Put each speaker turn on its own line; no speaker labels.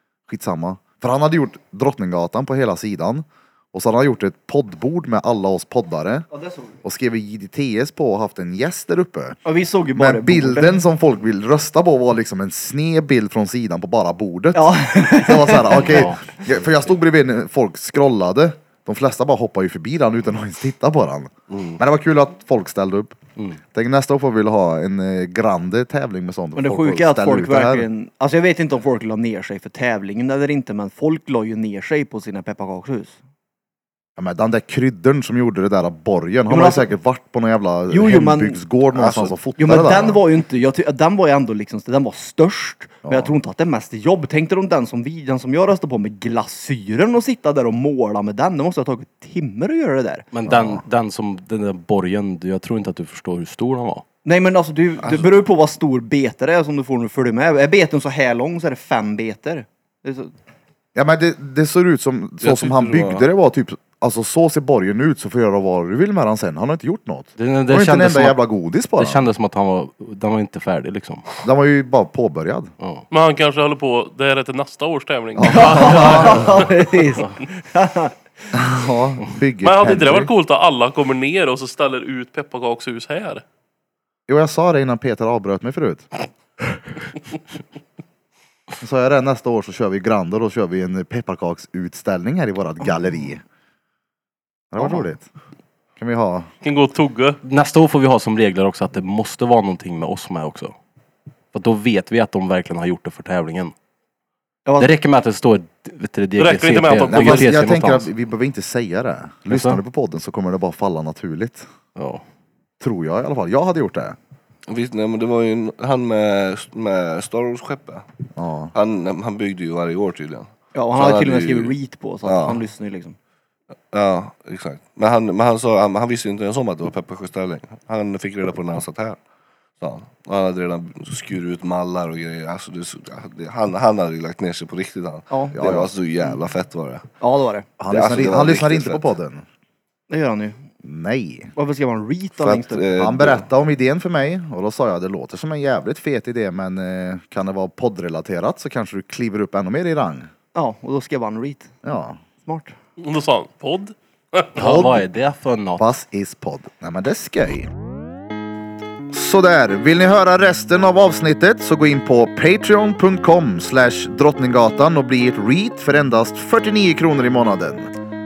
skitsamma. För han hade gjort Drottninggatan på hela sidan. Och så hade han gjort ett poddbord med alla oss poddare.
Ja, det såg vi.
Och skrivit JDTS på och haft en gäst där uppe.
Ja, vi såg ju bara
Men
bordet.
bilden som folk vill rösta på var liksom en sned bild från sidan på bara bordet.
Ja.
Så det var så här, okej.
Ja.
Jag- För jag stod bredvid när folk scrollade. De flesta bara hoppar ju förbi den utan att ens titta på den. Men det var kul att folk ställde upp. Tänk nästa år får vi väl ha en eh, grande tävling med sånt.
Men det
Folk får
sjuka är att
ställa
folk
ut det här.
verkligen... Alltså jag vet inte om folk la ner sig för tävlingen eller inte, men folk la ju ner sig på sina pepparkakshus.
Ja, men den där kryddern som gjorde det där borgen. Han
men
har ju
alltså-
säkert varit på någon jävla
Jo, jo, men-
hembygdsgård någonstans
Alltså,
och fotat
Jo
det
men
där.
den var ju inte, jag ty- den var ju ändå liksom, den var störst. Men jag tror inte att det är mest jobb. Tänkte de den som vi, den som jag röstade på med glasyren och sitta där och måla med den. Det måste ha tagit timmar att göra det där.
Men den, den som, den där borgen, jag tror inte att du förstår hur stor den var.
Nej men alltså du, det beror ju på vad stor bete det är som du får när du följer med. Är beten så här lång så är det fem beter. Det är så-
Ja men det, det ser ut som, så
Jag
som han
tyckte det var-
byggde det var typ, alltså så ser borgen ut så får du göra vad du vill med den sen. Han har inte gjort något.
Det- det
det var inte en
kändes
enda
som att-
jävla godis på
Det
den.
kändes som att han var, den var inte färdig liksom.
Den var ju bara påbörjad.
Ja.
Men han kanske håller på, det här är till nästa års tävling.
Ja, precis.
Ja, bygget
Men hade inte
händer.
det varit coolt att alla kommer ner och så ställer ut pepparkakshus här?
Jo jag sa det innan Peter avbröt mig förut. Sa jag det, nästa år så kör vi Grand och då kör vi en pepparkaksutställning här i vårat galleri. Det var roligt. Kan vi ha?
Kan gå och tugga.
Nästa år får vi ha som regler också att det måste vara någonting med oss med också. För då vet vi att de verkligen har gjort det för tävlingen.
Ja,
Det räcker med att det står vet du, DGCT,
Det räcker inte med att de
Nej,
kommer-
fast
DGCT
jag tänker att
någonstans.
vi behöver inte säga det. Lyssnar du på podden så kommer det bara falla naturligt.
Ja.
Tror jag i alla fall. Jag hade gjort det.
Visst, nej, men det var ju en- han med, med Star Wars-skeppet.
Ja.
Han, han byggde ju varje år tydligen.
ja och han
Så
hade
hade
till och med
ju-
skrivit reat på så att
Ja.
han lyssnar ju liksom.
Ja, exakt. Men han, men han, sa, han, han visste ju inte ens om att det var pepparkaksställning. Han fick reda på det när han satt här. Sa han. Och han hade redan skurit ut mallar och grejer. Alltså, det, är så- det, han, han hade ju lagt ner sig på riktigt han.
Ja.
Det var så jävla fett var det.
Ja det var det.
Han,
Det-
lyssnar,
alltså, det var
han lyssnar
riktigt
inte på
fett.
podden.
Det gör han ju.
Nej.
Varför skrev han reet då
För
längst
att,
upp?
eh,
Han berättade om idén för mig och då sa jag det låter som en jävligt fet idé men eh, kan det vara poddrelaterat så kanske du kliver upp ännu mer i rang.
Ja, och då skrev han reet.
Ja.
Smart.
Och då sa han podd.
Ja, vad är det för något?
Bass is podd. Nej men det är skoj. Sådär, vill ni höra resten av avsnittet så gå in på patreon.com slash drottninggatan och bli ett read för endast 49 kronor i månaden.